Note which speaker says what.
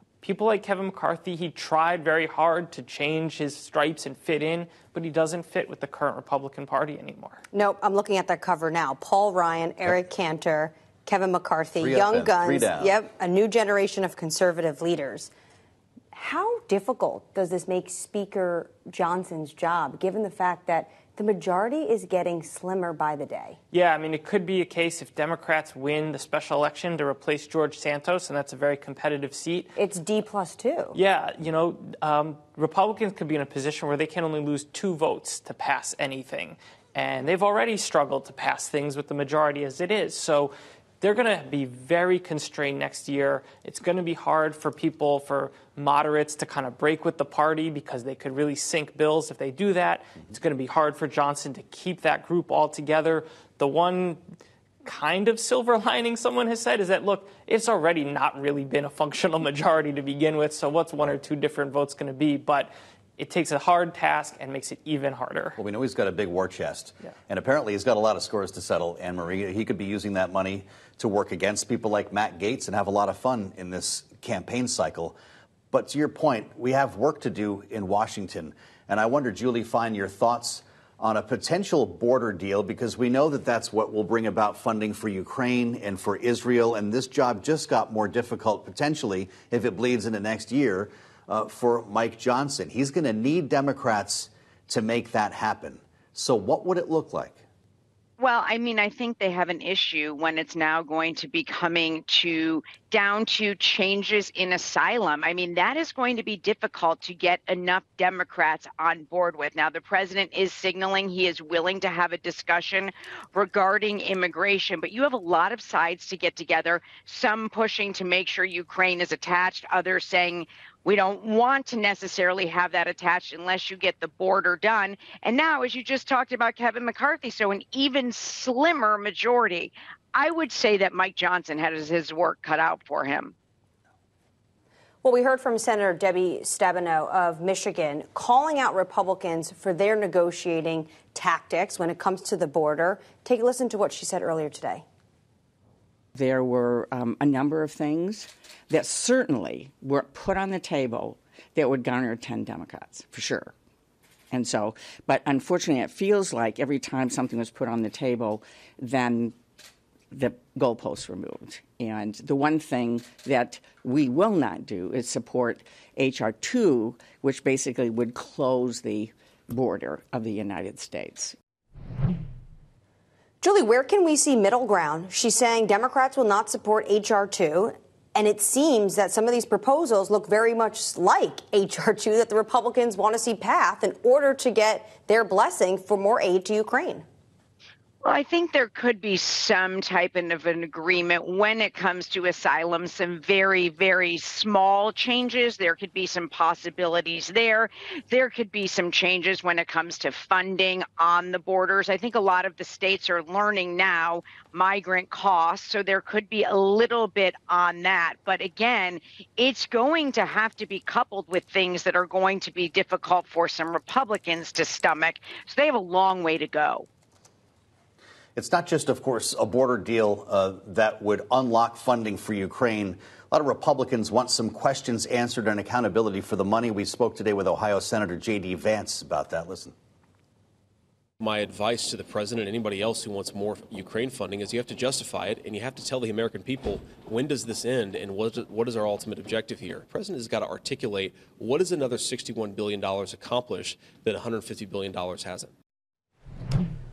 Speaker 1: People like Kevin McCarthy, he tried very hard to change his stripes and fit in, but he doesn't fit with the current Republican Party anymore.
Speaker 2: Nope, I'm looking at that cover now. Paul Ryan, Eric Cantor, Kevin McCarthy,
Speaker 3: Three
Speaker 2: young guns.
Speaker 3: three down.
Speaker 2: Yep, a new generation of conservative leaders. How difficult does this make Speaker Johnson's job, given the fact that the majority is getting slimmer by the day?
Speaker 1: Yeah, I mean, it could be a case if Democrats win the special election to replace George Santos, and that's a very competitive seat.
Speaker 2: It's D plus two.
Speaker 1: Yeah, you know, um, Republicans could be in a position where they can only lose two votes to pass anything. And they've already struggled to pass things with the majority as it is. So they're going to be very constrained next year. It's going to be hard for people, for moderates, to kind of break with the party because they could really sink bills if they do that. Mm-hmm. It's going to be hard for Johnson to keep that group all together. The one kind of silver lining someone has said is that look it's already not really been a functional majority to begin with so what's one or two different votes going to be but it takes a hard task and makes it even harder
Speaker 3: Well, we know he's got a big war chest.
Speaker 1: Yeah.
Speaker 3: And apparently he's got a lot of scores to settle, Annmarie. He could be using that money to work against people like Matt Gaetz and have a lot of fun in this campaign cycle. But to your point, we have work to do in Washington. And I wonder, Julie Fine, your thoughts on a potential border deal, because we know that that's what will bring about funding for Ukraine and for Israel. And this job just got more difficult potentially if it bleeds into next year uh, for Mike Johnson. He's going to need Democrats to make that happen. So, what would it look like?
Speaker 4: Well, I mean, I think they have an issue when it's now going to be coming to down to changes in asylum. I mean, that is going to be difficult to get enough Democrats on board with. Now, the president is signaling he is willing to have a discussion regarding immigration, but you have a lot of sides to get together, some pushing to make sure Ukraine is attached, others saying we don't want to necessarily have that attached unless you get the border done. And now, as you just talked about Kevin McCarthy, so an even slimmer majority. I would say that Mike Johnson has his work cut out for him.
Speaker 2: Well, we heard from Senator Debbie Stabenow of Michigan calling out Republicans for their negotiating tactics when it comes to the border. Take a listen to what she said earlier today.
Speaker 5: There were um, a number of things that certainly were put on the table that would garner 10 Democrats, for sure. And so, but unfortunately, it feels like every time something was put on the table, then the goalposts were moved. And the one thing that we will not do is support H.R. 2, which basically would close the border of the United States.
Speaker 2: Julie, where can we see middle ground? She's saying Democrats will not support H.R. 2. And it seems that some of these proposals look very much like H.R. 2 that the Republicans want to see path in order to get their blessing for more aid to Ukraine.
Speaker 4: Well, I think there could be some type of an agreement when it comes to asylum, some very, very small changes. There could be some possibilities there. There could be some changes when it comes to funding on the borders. I think a lot of the states are learning now migrant costs, so there could be a little bit on that. But again, it's going to have to be coupled with things that are going to be difficult for some Republicans to stomach. So they have a long way to go.
Speaker 3: It's not just, of course, a border deal uh, that would unlock funding for Ukraine. A lot of Republicans want some questions answered on accountability for the money. We spoke today with Ohio Senator J.D. Vance about that. Listen.
Speaker 6: My advice to the president and anybody else who wants more Ukraine funding is you have to justify it and you have to tell the American people when does this end and what is, what is our ultimate objective here. The president has got to articulate what does another $61 billion accomplish that $150 billion hasn't.